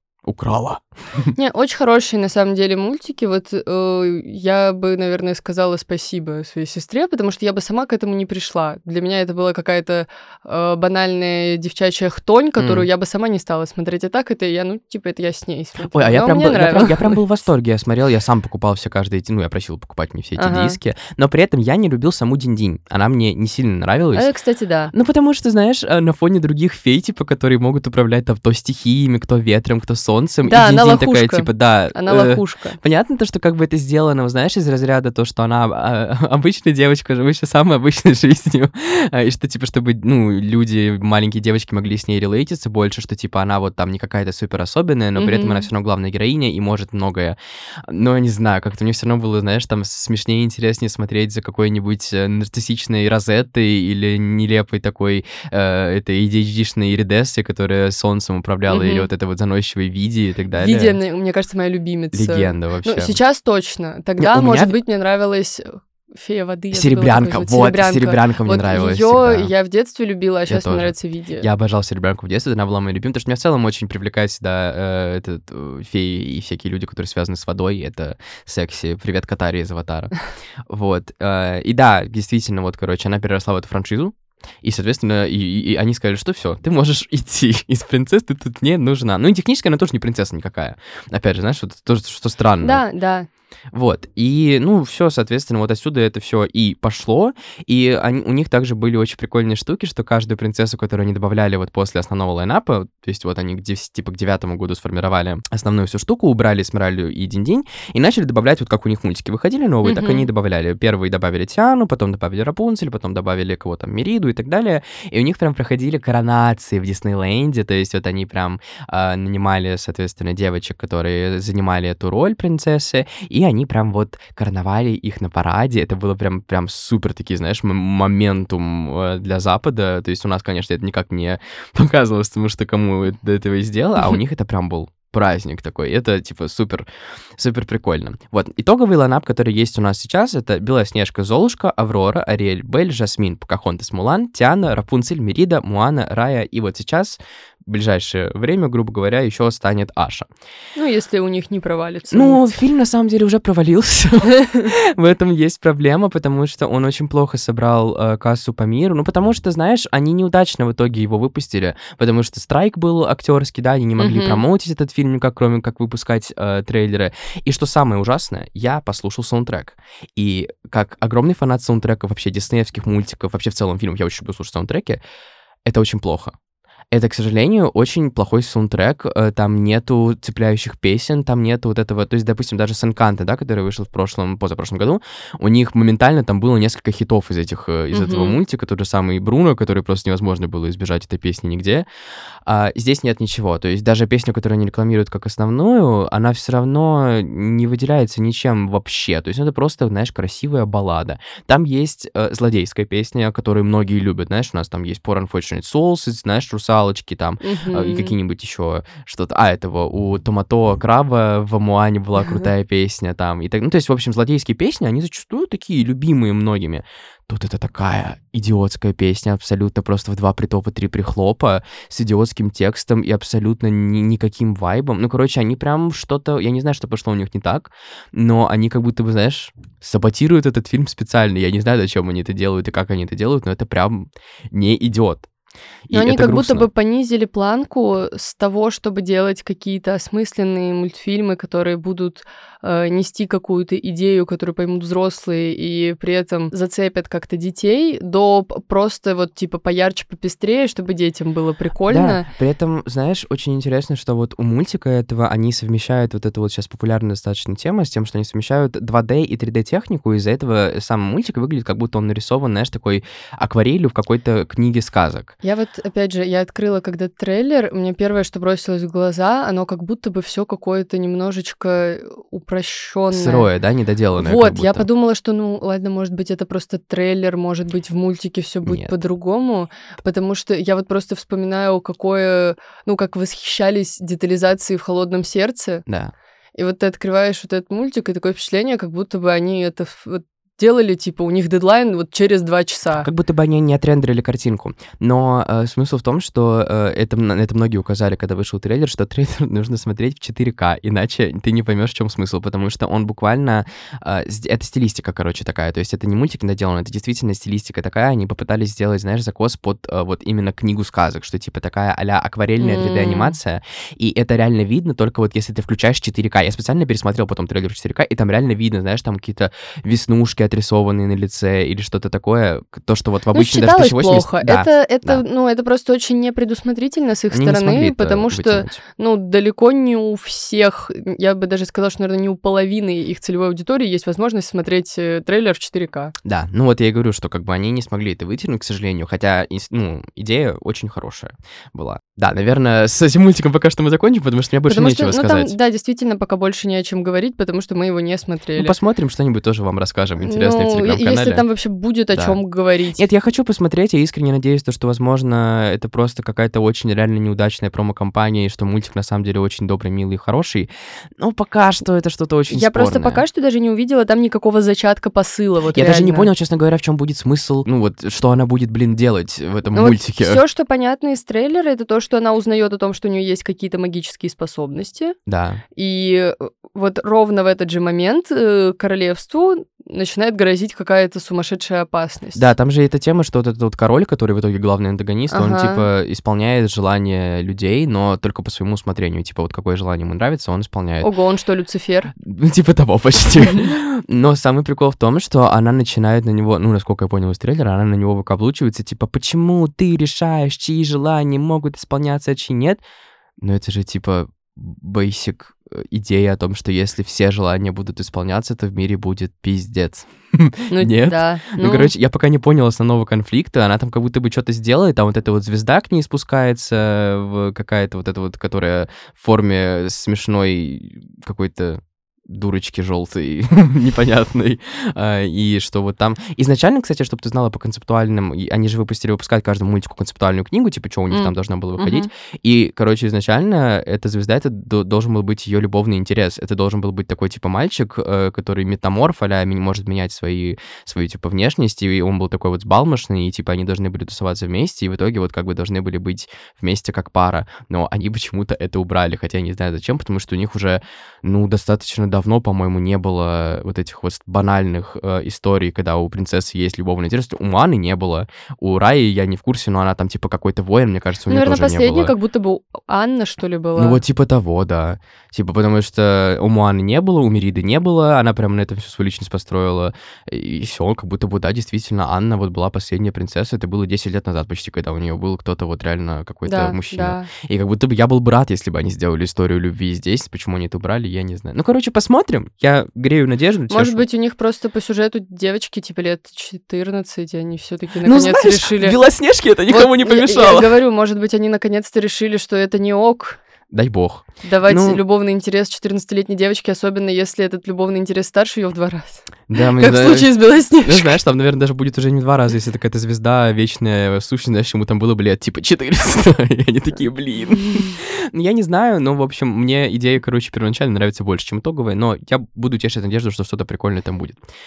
украла. Не, очень хорошие на самом деле мультики. Вот э, я бы, наверное, сказала спасибо своей сестре, потому что я бы сама к этому не пришла. Для меня это была какая-то э, банальная девчачья хтонь, которую Мгм. я бы сама не стала смотреть. А так это я, ну, типа, это я с ней смотрю. Ой, а я прям, был, я, прям, я прям был в восторге. Я смотрел, я сам покупал все каждые. Ну, я просил покупать мне все эти Ага. диски. Но при этом я не любил саму Динь-Динь. Она мне не сильно нравилась. А, кстати, да. Ну, потому что, знаешь, э, на фоне других фей, типа, которые могут управлять там то стихиями, кто ветром, кто солнцем. Да, и она Динь-Динь такая, лохушка. типа, да. Она э, лохушка. Понятно то, что как бы это сделано, знаешь, из разряда то, что она а, обычная девочка, живущая самой обычной жизнью, а, и что, типа, чтобы, ну, люди, маленькие девочки могли с ней релейтиться больше, что, типа, она вот там не какая-то супер особенная, но при этом она все равно главная героиня и может многое. Но, не знаю, как-то мне все равно было, знаешь, там смешнее и интереснее смотреть за какой-нибудь э, нарциссичной Розеттой или нелепой такой э, этой ADHD-шной Иридессы, которая солнцем управляла, или Мгм. вот это вот заносчивой Види и так далее. Видия, мне, мне кажется, моя любимица. Легенда вообще. Ну, сейчас точно. Тогда, у меня может в- быть, мне нравилась Фея воды. Серебрянка, вот, зовут. серебрянка мне Вот нравилась Ее всегда. я в детстве любила, а сейчас тоже. мне нравится Видия. Я обожал серебрянку в детстве, она была моей любимой, потому что меня в целом очень привлекает всегда э, этот, э, феи и всякие люди, которые связаны с водой, это секси. Привет, Катари из Аватара. Вот. э, И да, действительно, вот, короче, она переросла в эту франшизу, и, соответственно, и, и- они сказали, что все, ты можешь идти из принцесс, ты тут не нужна. Ну и технически она тоже не принцесса никакая. Опять же, знаешь, вот тоже, что странно. Да, да. Вот, и, ну, все, соответственно, вот отсюда это все и пошло, и они, у них также были очень прикольные штуки, что каждую принцессу, которую они добавляли вот после основного лайнапа, то есть вот они к дев- типа к девятому году сформировали основную всю штуку, убрали Смиралью и Динь-Динь, и начали добавлять, вот как у них мультики выходили новые, так Мгм. они и добавляли. Первые добавили Тиану, потом добавили Рапунцель, потом добавили кого там, Мериду и так далее, и у них прям проходили коронации в Диснейленде, то есть вот они прям а, нанимали, соответственно, девочек, которые занимали эту роль принцессы, и они прям вот короновали их на параде. Это было прям, прям супер такие, знаешь, моментум э, для Запада. То есть у нас, конечно, это никак не показывалось, потому что кому до этого и сделало, а у них это прям был праздник такой. Это, типа, супер, супер прикольно. Вот, итоговый лайнап, который есть у нас сейчас, это Белоснежка, Золушка, Аврора, Ариэль, Бель, Жасмин, Покахонтас, Мулан, Тиана, Рапунцель, Мерида, Муана, Рая, и вот сейчас, в ближайшее время, грубо говоря, еще станет Аша. Ну, если у них не провалится. Ну, фильм на самом деле уже провалился. В этом есть проблема, потому что он очень плохо собрал э, кассу по миру. Ну, потому что, знаешь, они неудачно в итоге его выпустили, потому что страйк был актерский, да, они не могли промоутить этот фильм никак, кроме как выпускать э, трейлеры. И что самое ужасное, я послушал саундтрек. И как огромный фанат саундтреков, вообще диснеевских мультиков, вообще в целом фильмов, я очень люблю слушать саундтреки, это очень плохо. Это, к сожалению, очень плохой саундтрек. э, Там нету цепляющих песен, там нету вот этого... То есть, допустим, даже с Encanto, да, который вышел в прошлом, позапрошлом году, у них моментально там было несколько хитов из, этих, э, из этого Мгм. мультика. Тот же самый Бруно, который просто невозможно было избежать этой песни нигде. А здесь нет ничего. То есть даже песню, которую они рекламируют как основную, она все равно не выделяется ничем вообще. То есть это просто, знаешь, красивая баллада. Там есть э, злодейская песня, которую многие любят. Знаешь, у нас там есть Poor Unfortunate Souls, и, знаешь, русалочки там, э, и какие-нибудь еще что-то. А, этого, у Томато Краба в Муане была крутая песня там. И так, ну, то есть, в общем, злодейские песни, они зачастую такие любимые многими. Тут это такая идиотская песня, абсолютно просто в два притопа, три прихлопа, с идиотским текстом и абсолютно ни- никаким вайбом. Ну, короче, они прям что-то, я не знаю, что пошло у них не так, но они как будто бы, знаешь, саботируют этот фильм специально. Я не знаю, зачем они это делают и как они это делают, но это прям не идет. И Но они как будто грустно. бы понизили планку с того, чтобы делать какие-то осмысленные мультфильмы, которые будут э, нести какую-то идею, которую поймут взрослые и при этом зацепят как-то детей, до просто вот типа поярче, попестрее, чтобы детям было прикольно. Да, при этом, знаешь, очень интересно, что вот у мультика этого они совмещают вот эту вот сейчас популярная достаточно тема с тем, что они совмещают 2D и 3D технику, из-за этого сам мультик выглядит, как будто он нарисован, знаешь, такой акварелью в какой-то книге сказок. Я вот, опять же, я открыла когда трейлер, мне первое, что бросилось в глаза, оно как будто бы все какое-то немножечко упрощенное. Сырое, да, недоделанное. Вот, я подумала, что, ну, ладно, может быть, это просто трейлер, может быть, в мультике все будет по-другому, потому что я вот просто вспоминаю, какое, ну, как восхищались детализацией в «Холодном сердце», Да. и вот ты открываешь вот этот мультик, и такое впечатление, как будто бы они это вот делали, типа, у них дедлайн вот через два часа. Как будто бы они не отрендерили картинку. Но э, смысл в том, что э, это, это многие указали, когда вышел трейлер, что трейлер нужно смотреть в 4К, иначе ты не поймешь, в чем смысл, потому что он буквально... э, это стилистика, короче, такая. То есть это не мультик доделан, это действительно стилистика такая. Они попытались сделать, знаешь, закос под э, вот именно книгу сказок, что типа такая а-ля акварельная М. 3D-анимация, и это реально видно только вот если ты включаешь 4К. Я специально пересмотрел потом трейлер в 4К, и там реально видно, знаешь, там какие-то веснушки отрисованные на лице или что-то такое, то, что вот в Ну, обычной даже считалось 1080... плохо. Да, это, это, да. ну, это просто очень непредусмотрительно с их Они стороны, потому что, ну, далеко не у всех, я бы даже сказала, что, наверное, не у половины их целевой аудитории есть возможность смотреть э, трейлер в 4К. Да, ну вот я и говорю, что как бы они не смогли это вытянуть, к сожалению, хотя, ну, идея очень хорошая была. Да, наверное, с этим мультиком пока что мы закончим, потому что мне больше потому нечего что, ну, сказать. там, да, действительно, пока больше не о чем говорить, потому что мы его не смотрели. Ну, посмотрим, что-нибудь тоже вам расскажем интересное в Ну, е- телеграм-канале. Если там вообще будет о Да. чем говорить. Нет, я хочу посмотреть, я искренне надеюсь, то, что, возможно, это просто какая-то очень реально неудачная промо-компания, и что мультик на самом деле очень добрый, милый и хороший. Но пока что это что-то очень Я просто спорное. пока что даже не увидела там никакого зачатка посыла. Вот Я даже не реально. понял, честно говоря, в чем будет смысл, ну вот, что она будет, блин, делать в этом Ну, вот мультике. все, что понятно из трейлера, это то, что она узнает о том, что у нее есть какие-то магические способности. Да. И э, вот ровно в этот же момент э, королевству начинает грозить какая-то сумасшедшая опасность. Да, там же эта тема, что вот этот вот король, который в итоге главный антагонист, он, Ага. типа, исполняет желания людей, но только по своему усмотрению. Типа, вот какое желание ему нравится, он исполняет. Ого, он что, Люцифер? Ну, типа того почти. Но самый прикол в том, что она начинает на него, ну, насколько я понял из трейлера, она на него выкаблучивается, типа, почему ты решаешь, чьи желания могут исполняться, а чьи нет? Но это же, типа, basic э, идея о том, что если все желания будут исполняться, то в мире будет пиздец. Ну, Нет? Да. Ну, короче, я пока не понял основного конфликта. Она там как будто бы что-то сделает, там вот эта вот звезда к ней спускается, в какая-то вот эта вот, которая в форме смешной какой-то дурочки желтой, непонятной, А, и что вот там... Изначально, кстати, чтобы ты знала по концептуальным, они же выпустили, выпускать каждому мультику концептуальную книгу, типа, что у них там должно было выходить, и, короче, изначально эта звезда, это до- должен был быть ее любовный интерес. Это должен был быть такой, типа, мальчик, э, который метаморф, а может менять свои, свою, типа, внешность, и он был такой вот сбалмошный, и, типа, они должны были тусоваться вместе, и в итоге вот как бы должны были быть вместе как пара. Но они почему-то это убрали, хотя я не знаю зачем, потому что у них уже, ну, достаточно давно, по-моему, не было вот этих вот банальных э, историй, когда у принцессы есть любовный интерес. У Маны не было, у Раи я не в курсе, но она там, типа, какой-то воин, мне кажется, у нее Наверное, тоже не последняя, было. как будто бы Анна, что ли, была. Ну вот типа того, да. Типа потому что у Муаны не было, у Мириды не было, она прям на этом всю свою личность построила. И все, как будто бы, да, действительно, Анна вот была последняя принцесса, это было 10 лет назад почти, когда у нее был кто-то вот реально какой-то да, мужчина. да. И как будто бы я был бы рад, если бы они сделали историю любви здесь. Почему они это убрали, я не знаю. Ну, короче, посмотрим. Я грею надежду. Может тешу. быть, у них просто по сюжету девочки, типа, лет 14, и они все таки ну, наконец знаешь, решили... Белоснежке это никому Вот не я- помешало. Я, говорю, может быть, они наконец-то решили, что это не ок, Дай бог. давать Ну- любовный интерес 14-летней девочке, особенно если этот любовный интерес старше ее в два раза. Да, мне Как в да- случае с Ну, Белоснежкой. знаешь, там, наверное, даже будет уже не в два раза, если какая-то звезда вечная, сущность, знаешь, ему там было бы лет типа 400, и они такие, блин. Ну, я не знаю, но, в общем, мне идея, короче, первоначально нравится больше, чем итоговая, но я буду тешить надежду, что что-то прикольное там будет.